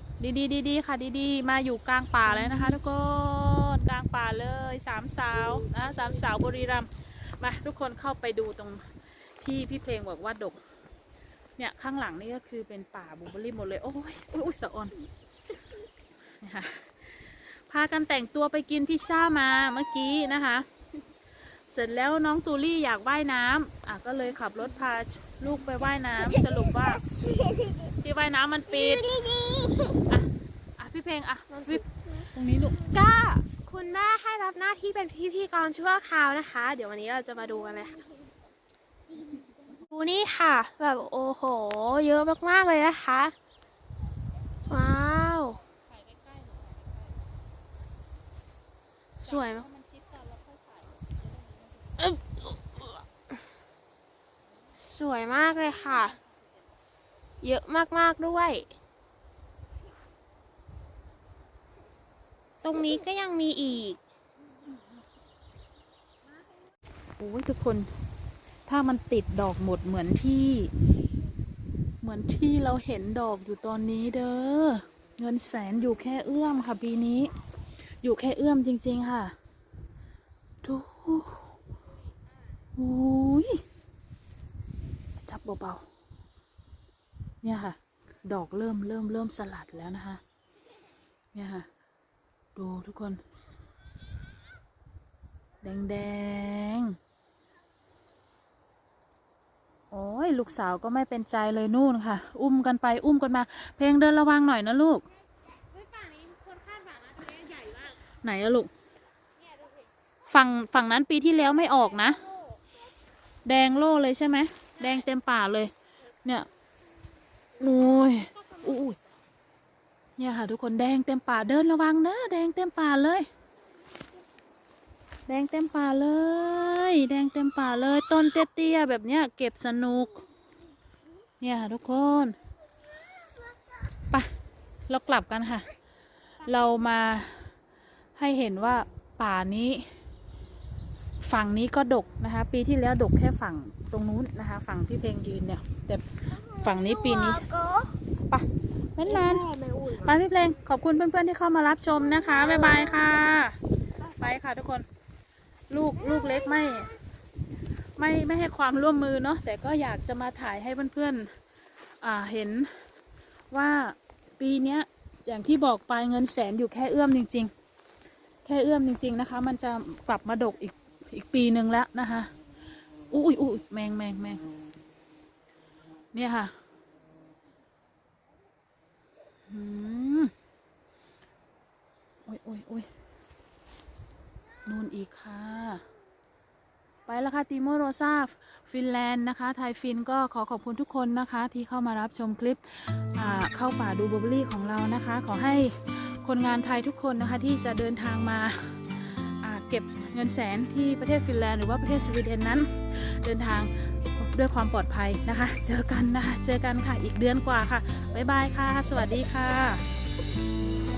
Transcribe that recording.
ดีๆดีๆค่ะ ดีๆมาอยู่กลางป่าแล้วนะคะ ทุกคนกลางป่าเลยสามสาวนะสามสาวบุรีรัมย์มาทุกคนเข้าไปดูตรงที่พี่เพลงบอกว่าดก เนี่ยข้างหลังนี่ก็คือเป็นป่าบูเบอรี่หมดเลย โอ้ยโอ้ยโอ้ยสะออนนี่ค่ะพากันแต่งตัวไปกินพิซซ่ามาเมื่อกี้นะคะ เสร็จแล้วน้องตูลี่อยากว่ายน้ำอะก็เลยขับรถพาลูกไปว่ายน้ำสรุปว่าที่ว่ายน้ำมันปิดอะอะพี่เพลงอะตรงนี้ลูกก็คุณแม่ให้รับหน้าที่เป็นพิธีกรชั่วคราวนะคะ เดี๋ยววันนี้เราจะมาดูกันเลยค่ะ นี่ค่ะ แบบโอ้โห เยอะมากๆเลยนะคะ ว้าว สวยมากสวยมากเลยค่ะ เยอะมากๆด้วย ตรงนี้ก็ยังมีอีก โอ้ยทุกคน ถ้ามันติดดอกหมดเหมือนที่ เหมือนที่เราเห็นดอกอยู่ตอนนี้เด้อเงินแสนอยู่แค่เอื้อมค่ะปีนี้ อยู่แค่เอื้อมจริง ๆ ค่ะดูโอ้ยจับเบาๆเนี่ยค่ะ ดอกเริ่มเริ่มเริ่มสลัดแล้วนะคะ เนี่ยค่ะ ดูทุกคน แดงแดงๆโอ้ ยลูกสาวก็ไม่เป็นใจเลยนู่นค่ะ อุ้มกันไปอุ้มกันมา เพลงเดินระวังหน่อยนะลูกไหนอะลูกฝั่งฝั่งนั้นปีที่แล้วไม่ออกนะ แดงโล่เลยใช่ไหมแดงเต็มป่าเลย เนี่ยโอ้ยอุ้ยเนี่ยค่ะทุกคนแดงเต็มป่าเดินระวังนะแดงเต็มป่าเลย แดงเต็มป่าเลย แดงเต็มป่าเลย ต้นเตี้ยๆแบบเนี้ยเก็บสนุก เนี่ยค่ะทุกคนไปเรากลับกันค่ะ เรามาให้เห็นว่าป่านี้ ฝั่งนี้ก็ดกนะคะ ปีที่แล้วดกแค่ฝั่งตรงนู้นนะคะ ฝั่งที่เพลงยืนเนี่ย แต่ฝั่งนี้ปีนี้ไปะไม่นานไม่อุ่นไปพี่เพลงขอบคุณเพื่อนๆที่เข้ามารับชมนะคะ บ๊ายบายค่ะ ไปค่ะทุกคน ลูกลูกเล็กไม่ ไม่ไม่ให้ความร่วมมือเนาะแต่ก็อยากจะมาถ่ายให้เพื่อนๆอ่าเห็นว่าปีเนี้ยอย่างที่บอกไปเงินแสนอยู่แค่เอื้อมจริง ๆ แค่เอื้อมจริง ๆนะคะ มันจะกลับมาดกอีกอีกปีหนึ่งแล้วนะคะอุ้ยอุ้ยแมงแมงแมงเนี่ยค่ะอืมโอ้ยโอ้ยโอ้ย นู่นอีกค่ะ ไปแล้วค่ะติโมโรซาฟินแลนด์นะคะ ไทยฟินก็ขอขอบคุณทุกคนนะคะ ที่เข้ามารับชมคลิปเข้าป่าดูบอบลี่ของเรานะคะ ขอให้คนงานไทยทุกคนนะคะที่จะเดินทางมาอ่าเก็บเงินแสนที่ประเทศฟินแลนด์หรือว่าประเทศสวีเดนนั้น เดินทางด้วยความปลอดภัยนะคะ เจอกันนะคะ เจอกันค่ะอีกเดือนกว่าค่ะ บ๊ายบายค่ะ สวัสดีค่ะ